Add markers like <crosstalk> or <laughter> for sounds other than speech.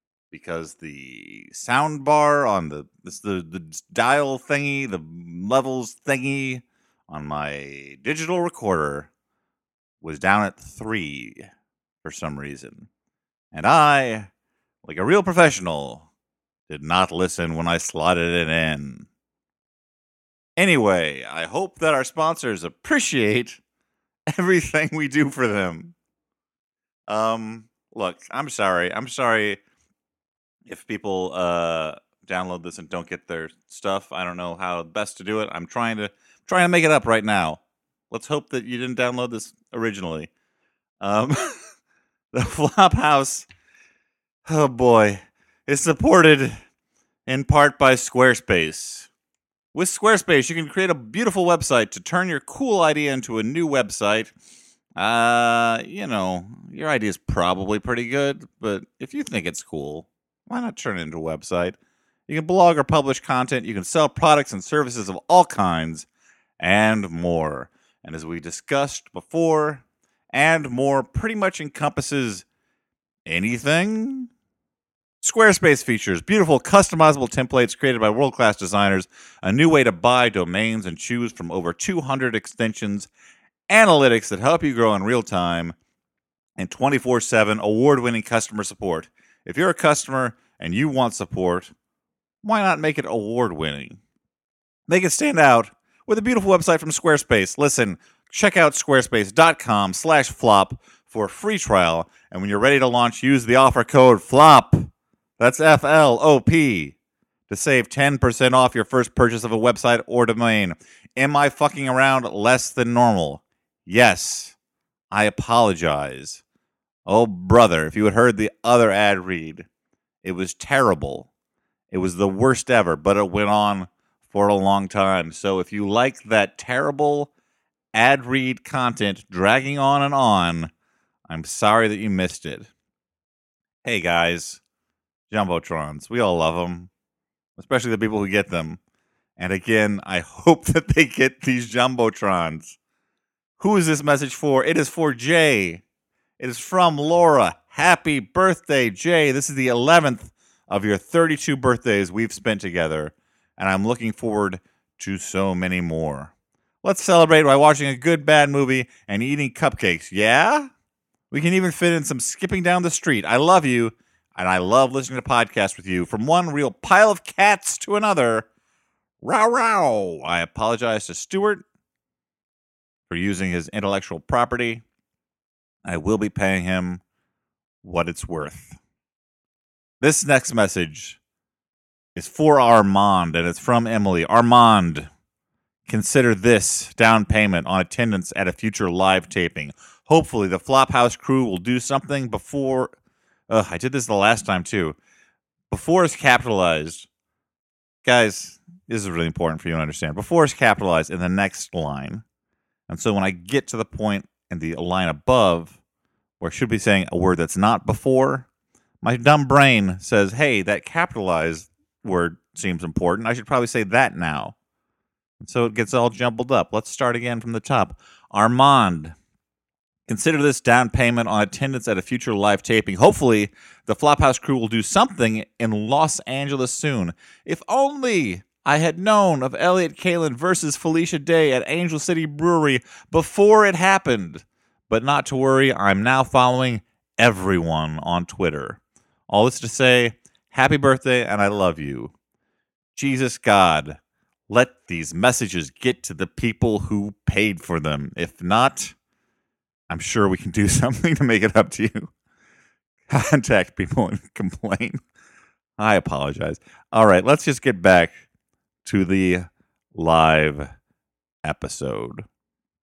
because the sound bar on the this, the the dial thingy, the levels thingy on my digital recorder was down at 3 for some reason. And I, like a real professional, did not listen when I slotted it in. Anyway, I hope that our sponsors appreciate <laughs> everything we do for them. Um, look, I'm sorry. I'm sorry if people uh download this and don't get their stuff. I don't know how best to do it. I'm trying to trying to make it up right now. Let's hope that you didn't download this originally. Um, <laughs> the Flophouse, oh boy, is supported in part by Squarespace. With Squarespace, you can create a beautiful website to turn your cool idea into a new website. Uh, you know, your idea is probably pretty good, but if you think it's cool, why not turn it into a website? You can blog or publish content, you can sell products and services of all kinds and more. And as we discussed before, and more pretty much encompasses anything. Squarespace features beautiful customizable templates created by world class designers, a new way to buy domains and choose from over 200 extensions, analytics that help you grow in real time, and 24 7 award winning customer support. If you're a customer and you want support, why not make it award winning? Make it stand out with a beautiful website from Squarespace. Listen, check out squarespace.com slash flop for a free trial. And when you're ready to launch, use the offer code FLOP. That's F L O P to save 10% off your first purchase of a website or domain. Am I fucking around less than normal? Yes. I apologize. Oh, brother, if you had heard the other ad read, it was terrible. It was the worst ever, but it went on for a long time. So if you like that terrible ad read content dragging on and on, I'm sorry that you missed it. Hey, guys, Jumbotrons, we all love them, especially the people who get them. And again, I <laughs> hope that they get these Jumbotrons. Who is this message for? It is for Jay. It is from Laura. Happy birthday, Jay. This is the 11th of your 32 birthdays we've spent together, and I'm looking forward to so many more. Let's celebrate by watching a good bad movie and eating cupcakes. Yeah? We can even fit in some skipping down the street. I love you, and I love listening to podcasts with you. From one real pile of cats to another. Row row. I apologize to Stuart for using his intellectual property. I will be paying him what it's worth. This next message is for Armand, and it's from Emily. Armand, consider this down payment on attendance at a future live taping. Hopefully, the Flophouse crew will do something before. Ugh, I did this the last time too. Before it's capitalized, guys, this is really important for you to understand. Before it's capitalized in the next line. And so when I get to the point in the line above, where I should be saying a word that's not before, my dumb brain says, hey, that capitalized word seems important. I should probably say that now. And so it gets all jumbled up. Let's start again from the top. Armand, consider this down payment on attendance at a future live taping. Hopefully, the Flophouse crew will do something in Los Angeles soon. If only I had known of Elliot Kalin versus Felicia Day at Angel City Brewery before it happened. But not to worry, I'm now following everyone on Twitter. All this to say, happy birthday and I love you. Jesus God, let these messages get to the people who paid for them. If not, I'm sure we can do <laughs> something to make it up to you. Contact people and complain. I apologize. All right, let's just get back to the live episode.